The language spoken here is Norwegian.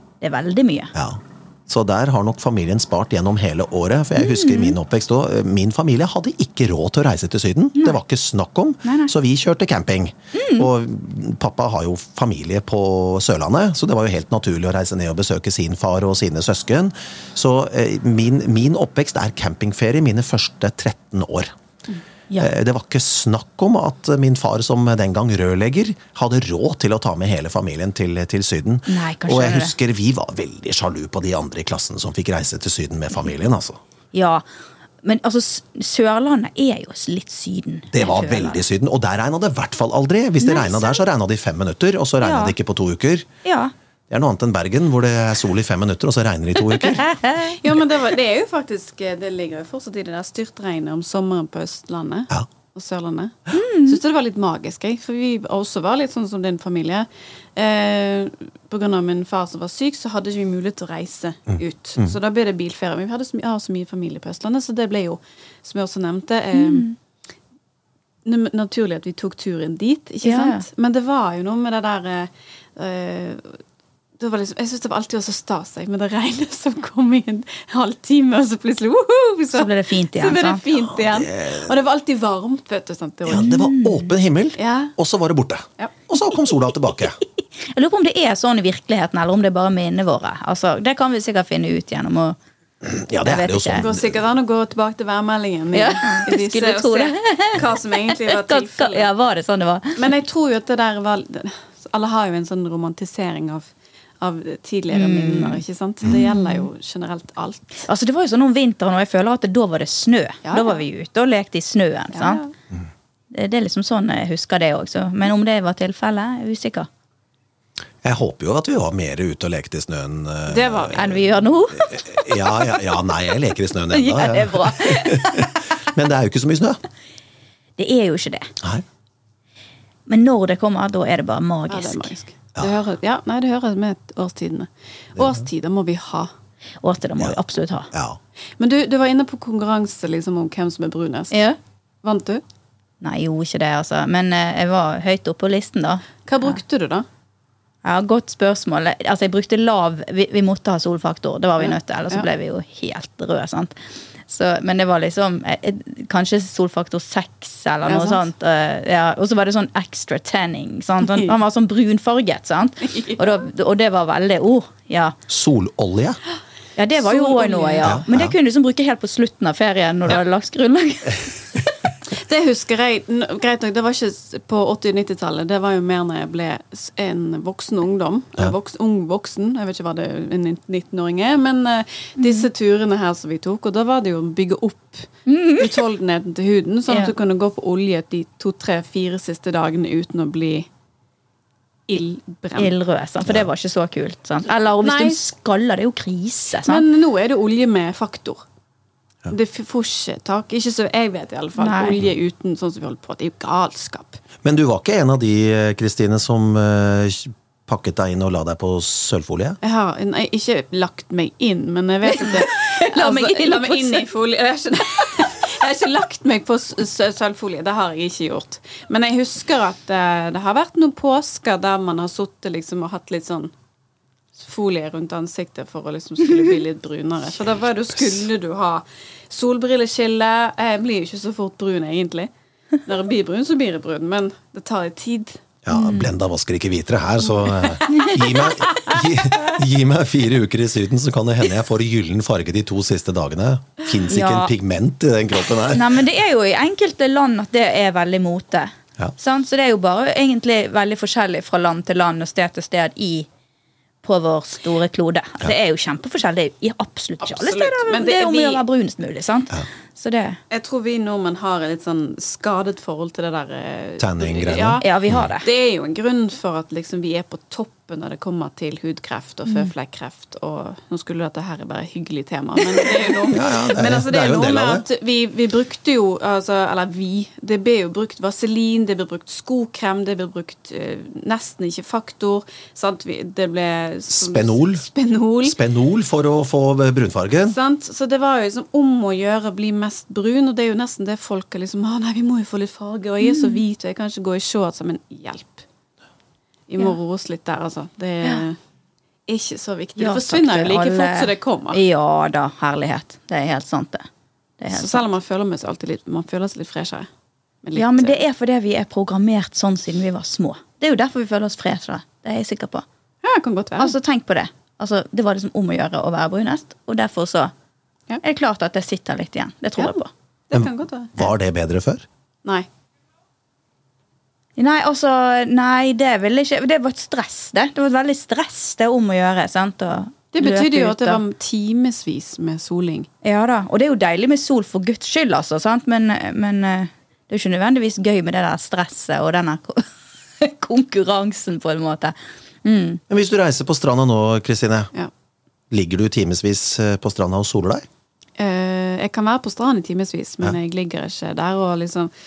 Det er veldig mye. Ja. Så der har nok familien spart gjennom hele året. For jeg husker i min oppvekst også, eh, Min familie hadde ikke råd til å reise til Syden. Det var ikke snakk om. Så vi kjørte camping. Og pappa har jo familie på Sørlandet, så det var jo helt naturlig å reise ned og besøke sin far og sine søsken. Så eh, min, min oppvekst er campingferie mine første 13 år. Ja. Eh, Det var ikke snakk om at eh, min far, som den gang rørlegger, hadde råd til å ta med hele familien til, til Syden. Nei, kanskje og jeg det. husker vi var veldig sjalu på de andre i klassen som fikk reise til Syden med familien. altså. Ja, Men altså, S- Sørlandet er jo litt Syden. Det var Jeg føler. veldig Syden, og der regna det i hvert fall aldri. Hvis det Nei, regna der, så regna det i fem minutter, og så regna Ja. det ikke på to uker. Ja. Det er noe annet enn Bergen, hvor det er sol i fem minutter, og så regner det i to uker. Jo, men det, var, det er jo faktisk eh, Det ligger jo fortsatt i det der styrtregnet om sommeren på Østlandet Ja. og Sørlandet. Syns det var litt magisk, jeg. For vi også var litt sånn som din familie. Eh, på grunn av min far som var syk, så hadde ikke vi mulighet til å reise ut. Så da ble det bilferie. Men vi hadde så, my- har så mye familie på Østlandet, så det ble jo, som jeg også nevnte eh, n- Naturlig at vi tok turen dit, ikke Ja. sant? Men det var jo noe med det der eh, eh, det var liksom, jeg syns det var alltid var så stas jeg, med det regnet som kom i en halvtime, og så plutselig woho, Så ble det fint igjen, Så ble det sant? fint igjen. Og det var alltid varmt, vet du. sant? Det var- Ja, det var Mm. åpen himmel, Ja. og så var det borte. Ja. Og så kom sola tilbake. Jeg lurer på om det er sånn i virkeligheten, eller om det er bare minnene våre. Altså, det kan vi sikkert finne ut gjennom å Ja, det Jeg er vet det jo ikke. Det går sånn. sikkert an å gå tilbake til værmeldingen i- Ja, i disse skulle og tro se det. hva som egentlig var Hva- hva- tilfellet. Ja, var det sånn det var? Men jeg tror jo at det der var det- Alle har jo en sånn romantisering av, av tidligere Mm. minner, ikke sant? Det gjelder jo generelt alt. Altså Det var jo sånn om vinteren, og jeg føler at da var det snø. Ja, Da var ja. vi ute og lekte i snøen. Ja, sant? Det, det er liksom sånn jeg husker det også. Men om det var tilfellet, er jeg usikker. Jeg håper jo at vi var mer ute og lekte i snøen. eh, Det var vi. Enn vi gjør nå. Ja, ja, ja, nei, jeg leker i snøen ja, ennå. det er jeg. bra. Men det er jo ikke så mye snø. Det er jo ikke det. Nei. Men når det kommer, da er det bare Ja, det er magisk. magisk. Det hører, ja, nei, det hører med årstidene. Årstider må vi ha. Og at det må vi absolutt ha. Ja. Men du, du var inne på konkurranse liksom, om hvem som er brunest. Ja. Vant du? Nei, jo, ikke det, altså. Men eh, jeg var høyt oppe på listen, da. Hva brukte du, da? Ja, Godt spørsmål. Altså, jeg brukte lav Vi, vi måtte ha solfaktor, det var Ja. vi nødt til. Ellers så Ja. ble vi jo helt røde. sant? Så, men det var liksom eh, eh, kanskje solfaktor seks eller Ja, noe sant. sånt. eh, ja. Og så var det sånn extra tanning. sant? Han, han var sånn brunfarget, sant? Og, da, og det var veldig Å, ja. Sololje. Ja, det var jo Sololje. også noe, ja. Ja, Men det ja. kunne du liksom bruke helt på slutten av ferien, når du hadde lagt grunnlaget. Det husker jeg. N greit nok, det var ikke s- på 80- og 90-tallet. Det var jo mer når jeg ble s- en voksen ungdom. En Voks, ung voksen. Jeg vet ikke hva det en 19-åring er. Men eh, disse turene her som vi tok, og da var det jo å bygge opp Mhm. utholdenheten til huden, sånn Ja. at du kunne gå på olje de to, tre, fire siste dagene uten å bli ildbrent. Ildrød, sant? for det var ikke så kult. sant? Eller hvis Nei. du skaller, det er jo krise. sant? Men nå er det olje med faktor. Det f- får ikke tak. Ikke så jeg vet, i alle fall. Nei. Olje uten sånn som vi holder på. Det er jo galskap. Men du var ikke en av de, Kristine, som eh, pakket deg inn og la deg på sølvfolie? Jeg har nei, ikke lagt meg inn, men jeg vet at det Altså, La meg inn la meg på inn i folie. Jeg har ikke, jeg har ikke lagt meg på s- s- sølvfolie. Det har jeg ikke gjort. Men jeg husker at eh, det har vært noen påsker der man har sittet liksom og hatt litt sånn folie rundt ansiktet for å liksom skulle bli litt brunere. For da var det, jo- skulle du ha solbrilleskille. Jeg blir jo ikke så fort brun, egentlig. Når jeg blir brun, så blir jeg brun, men det tar litt tid. Ja, Mm. Blenda vasker ikke hvitere her, så eh, gi meg, gi, gi meg fire uker i Syden, så kan det hende jeg får gyllen farge de to siste dagene. Fins ikke Ja. en pigment i den kroppen her. Nei, men det er jo i enkelte land at det er veldig mote. Ja. Sant? Så det er jo bare egentlig veldig forskjellig fra land til land og sted til sted i på vår store klode. Det er jo kjempeforskjellig i absolutt ikke alle Absolutt, steder. men Men det- det, er jo om å vi- gjøre å være brunest mulig. sant? Så det, Jeg tror vi nordmenn har et litt sånn skadet forhold til det der eh, Tanning-greiene. Ja, ja, vi har det. Det er jo en grunn for at liksom vi er på toppen når det kommer til hudkreft og føflekkreft og Nå skulle dette her være et hyggelig tema, men det er jo noe, Ja, ja, det er- men altså, det det er er jo en noe del med av at vi, vi brukte jo altså, Eller vi. Det ble jo brukt vaselin, det ble brukt skokrem, det ble brukt eh, nesten ikke faktor. Sant? Vi, det ble som- Spenol. Spenol. Spenol for å få brunfargen. Sant? Så det var jo liksom om å gjøre å bli mest brun, og det er jo nesten det folk er liksom Å, nei, vi må jo få litt farge, og jeg er Mm. så hvit, og jeg kan ikke gå i shorts. Men hjelp. Vi må Ja. roe oss litt der, altså. Det er ikke så viktig. Ja, det forsvinner takk jo til like alle. fort som det kommer. Ja da, herlighet. Det er helt sant, det. det Så er helt sant. selv om man føler med seg alltid litt Man føler seg litt freshere. Med litt, Ja, men det er fordi vi er programmert sånn siden vi var små. Det er jo derfor vi føler oss freshere. Det er jeg sikker på. ja, det kan godt være. Altså, tenk på det. Altså, det var liksom om å gjøre å være brunest, og derfor så Ja. er det klart at det sitter litt igjen. Det tror Ja. jeg på. det kan godt være. Var det bedre før? Nei. Nei, altså, nei, det ville ikke Det var et stress, det. Det var et veldig stress, det om å gjøre. sant? Og Det løpe betydde jo ut at det og- var timevis med soling. Ja da. Og det er jo deilig med sol, for guds skyld, altså, sant? Men, men eh, det er jo ikke nødvendigvis gøy med det der stresset og denne ko- konkurransen, på en måte. Mm. Men hvis du reiser på stranda nå, Kristine, Ja. ligger du timevis eh, på stranda og soler deg? Eh, jeg kan være på stranden i timevis, men jeg ligger ikke der. Og liksom